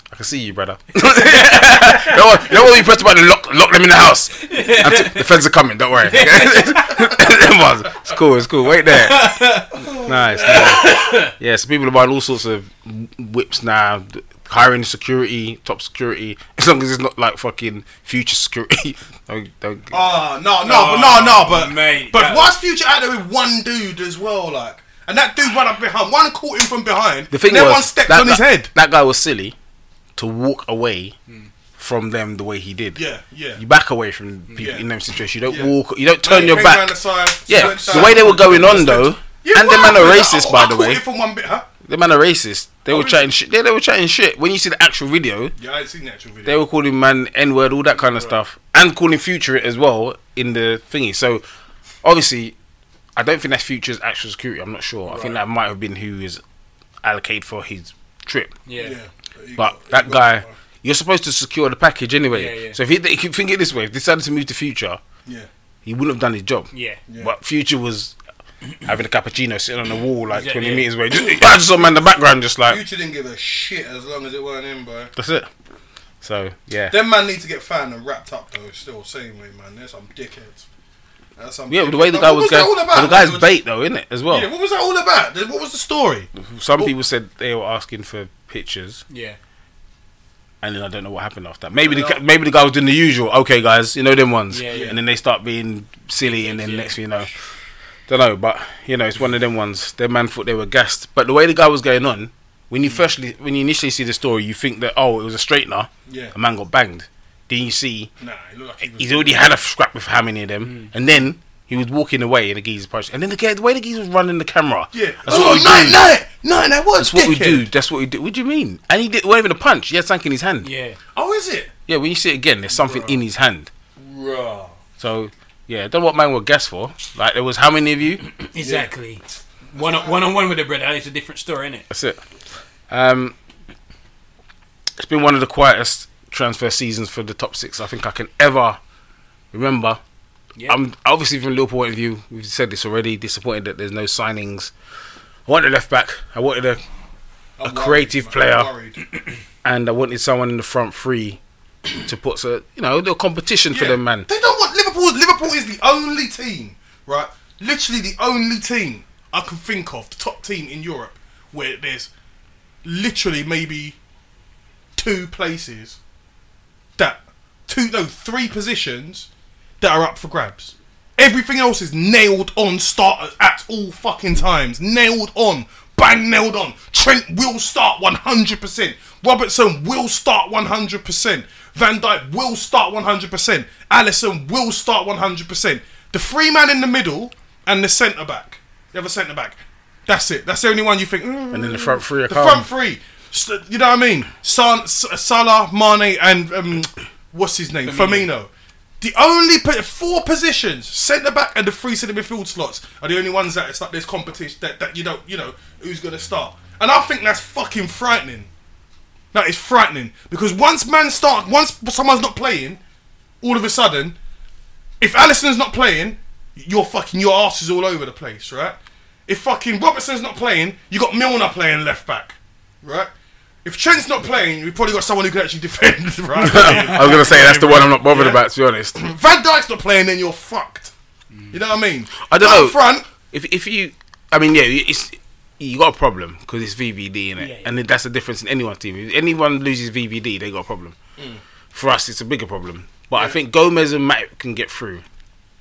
I can see you, brother. you know what? You know what? You press the button, lock, lock them in the house. And t- the feds are coming. Don't worry. Them ones. it's cool. It's cool. Wait there. Nice. nice. Yeah. So people are buying all sorts of whips now. d- Hiring security, top security, as long as it's not like fucking future security. don't, don't, Ah, no, no, but Oh, no, no, but mate, but that- why's Future out there with one dude as well, like? And that dude run up behind, one caught him from behind, The thing and then was, one stepped that, on his that- head. Hmm. That guy was silly to walk away from them the way he did. Yeah, yeah. You back away from people Yeah. in them situations. You don't Yeah. walk. You don't turn He your came round back. The side, yeah, went the down, way they were going on stepped- though, Yeah, and the why? man are I- I- racist, I by the caught way. it from one bit, huh? The man are racist. They were Oh, really? chatting shit. Yeah, they were chatting shit. When you see the actual video, Yeah, I ain't seen the actual video. they were calling man N word, all that kind of stuff, and calling Future it as well in the thingy. So obviously, I don't think that's Future's actual security. I'm not sure. I think that might have been who is allocated for his trip. Yeah. yeah, he But got- he that got- guy, you're supposed to secure the package anyway. Yeah, yeah. So if he, if you think it this way, if he decided to move to Future, yeah, he wouldn't have done his job. Yeah. Yeah. But Future was having a cappuccino sitting on the wall like Yeah, 20 yeah. meters away. Just, I just saw man in the background, just like, Future didn't give a shit as long as it weren't him, bro. that's it. So, yeah. Them man need to get found and wrapped up though. Still, same way, man. There's some dickheads. Uh, some- Yeah, but the way the guy What was that going, all about? but the guy's What was- bait though, isn't it? As well, Yeah, what was that all about? What was the story? some people said they were asking for pictures, Yeah. and then I don't know what happened after that. Maybe the maybe the guy was doing the usual. Okay, guys, you know them ones. Yeah, yeah. And then they start being silly, and then Yeah. next thing you know, don't know. But you know, it's one of them ones. Their man thought they were gassed, but the way the guy was going on, when you Mm. firstly when you initially see the story, you think that oh, it was a straightener. Yeah. a man got banged. Then you see Nah, it looked like he was. Mm. he's already had a scrap with how many of them, and then he was walking away in the geezer approached, and then the, guy, the way the geezer was running the camera. Yeah. Oh, that's what we do. night, night, that was That's what we dickhead. do. That's what we do. What do you mean? And he did, it wasn't even a punch. He had something in his hand. Yeah. Oh, is it? Yeah, when you see it again, there's something in his hand. Raw. So yeah, I don't know what man would guess for. Like there was how many of you? Exactly. One on one on one with a brother is a different story, isn't it? That's it. Um, it's been one of the quietest transfer seasons for the top six I think I can ever remember. Yeah. I'm obviously from Liverpool point of view. We've said this already. Disappointed that there's no signings. I wanted a left back. I wanted a, A creative player. Worried. and I wanted someone in the front three to put so you know the competition for Yeah. them, man. They don't want Liverpool. Liverpool is the only team, right? Literally the only team I can think of, the top team in Europe, where there's literally maybe two places that two no three positions that are up for grabs. Everything else is nailed on starters at all fucking times. Nailed on. Bang nailed on. Trent will start 100%. Robertson will start 100%. Van Dyke will start 100%. Allison will start 100%. The three man in the middle and the centre back. The other centre back. That's it. That's the only one you think. "Mm, And then the front three are the calm. front three. S- You know what I mean? San, S- Salah, Mane, and um, what's his name? Firmino. The only po- four positions, centre back and the three centre midfield slots, are the only ones that it's like there's competition that, that you don't you know who's gonna start. And I think that's fucking frightening. That is frightening because once man start, once someone's not playing, all of a sudden, if Allison's not playing, your fucking your ass is all over the place, right? If fucking Robertson's not playing, you got Milner playing left back, right? If Trent's not playing, we have probably got someone who can actually defend, right? I was gonna say that's the one I'm not bothered Yeah. about. To be honest, Van Dyke's not playing, then you're fucked. You know what I mean? I don't Up know. Front, if if you, I mean, yeah, it's you got a problem because it's VVD in it, Yeah, yeah. and that's the difference in anyone's team. If anyone loses VVD, they got a problem. Mm. For us, it's a bigger problem. But I think Gomez and Matt can get through.